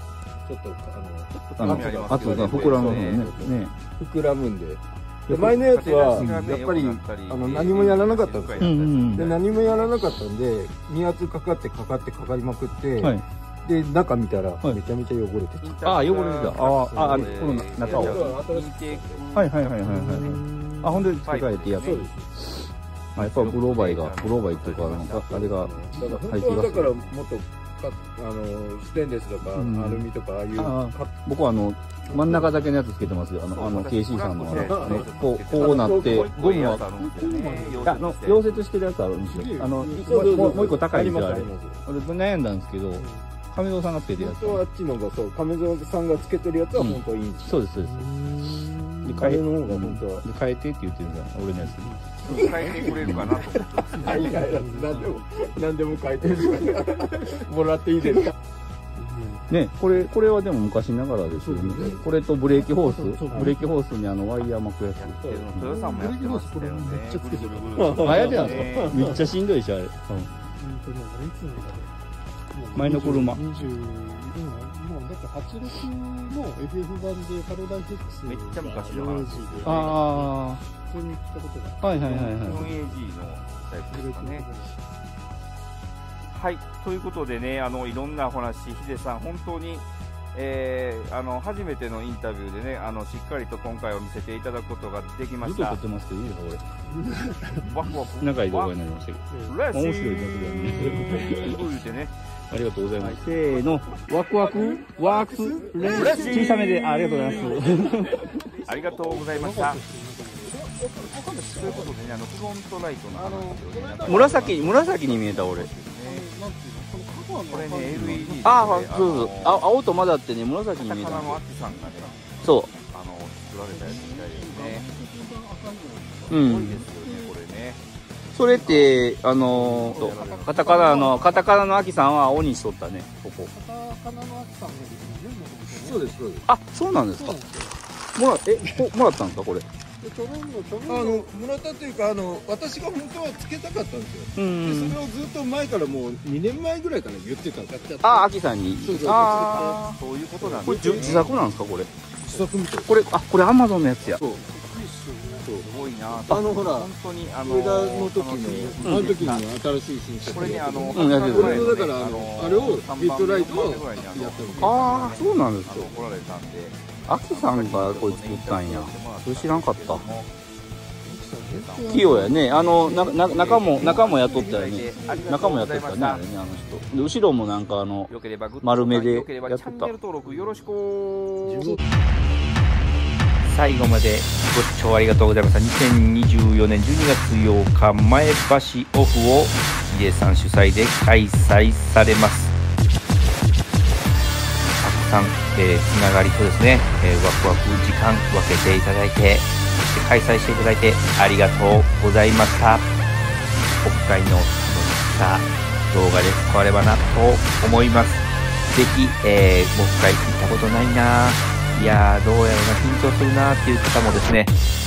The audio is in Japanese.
ちょっと、ああの、あります圧が膨らむのね。ね。の、膨らむんで。で前のやつは、やっぱり、あの、何もやらなかったんですよ。うんうんで、何もやらなかったんで、二圧かかってかかってかかりまくって、はい。で、中見たら、はいめちゃめちゃ汚れてて。ああ、汚れてた。ああ、ああ、この中を。イはいはいはいはいはい。あ、ほんで付け替えてやつ。そうです。あ、やっぱグローバイが、グローバイっていうか、なんか、あれが、だから本当はだからもっとかあのステンレスとか、うん。アルミとかああいうあか僕はあの、真ん中だけのやつつけてますよ。あの、あの、KC さんの、あの、ね、こう、こうなって、ゴムは、あの、溶接してるやつあるんですよ。あの、もうもうもう一個高いんですよ、あれ。あります俺悩んだんですけど、亀蔵さんがつけてるやつ。本当はあっちのがそう亀蔵さんがつけてるやつは本当はいいんですそうです、そうです。で、あれ変え、の方が本当はで変えてって言ってるんだよ、俺のやつ。に。変えてくれるかなと思って。何でも。何でも書いてる。もらっていいですか？ね、これ、これはでも昔ながらですよね。これとブレーキホース、ブレーキホースにあの、ワイヤー巻くやつ。豊さん。もやってましたよね。ぐるぐるぐるぐる。あ、やってたんですか？めっちゃしんどいし、あれ。うん前の車20、今、今、だって86の FF 版でハロダイフ X めっちゃ昔の話で、あ普通に来たことがあ、はいはいはいはい。4AG のタイプですかね。はい、ということでね、あのいろんなお話、ヒデさん、本当に、えーあの初めてのインタビューでね、あのしっかりと今回を見せていただくことができましたずっと撮っ。てますけど、いいですか、ワクワク。これ。長い動画になりましたけど。面白いです言うてね、ありがとうございます。せーの、ワクワク、ワークス、レッシー小さめで、あありがとうございます。ありがとうございました。ということでね、あのフロントライトの話紫、紫に見えた、俺。これね、LED で、ああ、そうそう。ああ青と混ざってね、紫にの、見えたカタカナのアッチさんがね、そあの、作られたやつみたいですね。う。ん。それって、あのー、カタカナの、カタカナのアキさんは青にしとったね、ここ。カタカナの秋さんがですね、そうですそうですあ、そうなんですか。もら、え、こもらったんですか、これ。あの、のもらったというかあの私が本当はつけたかったんですようんでそれをずっと前からもう2年前ぐらいから言ってたんですよあ、アキさんにそうそう。あそういうことなんーこれです自自作なんですか、これ。自作みたいこれ、あ、これアマゾンのやつや。そういなあのほら本当に、あの、上田の時あのあの時に新しい新車これね、あの、うんやってるこれのだからあのあれをヘッドライトをやったああ、そうなんですよあられたんで、アキさんがこれ作ったんや。それ知らんかった。器器用やね。あの、な、な、中も、中もやっとったよね。中もやっとったね、あねれね、あの人。で、後ろもなんかあの、丸めでやっとった最後までご視聴ありがとうございました2024年12月8日前橋オフをヒデさん主催で開催されます。たくさん、えーつながりとですね、えーワクワク時間分けていただいてそして開催していただいてありがとうございました。オフ会の楽しさ動画で使わればなと思います。ぜひ、えー、オフ会行ったことないな。いやー、どうやら、緊張するなーっていう方もですね、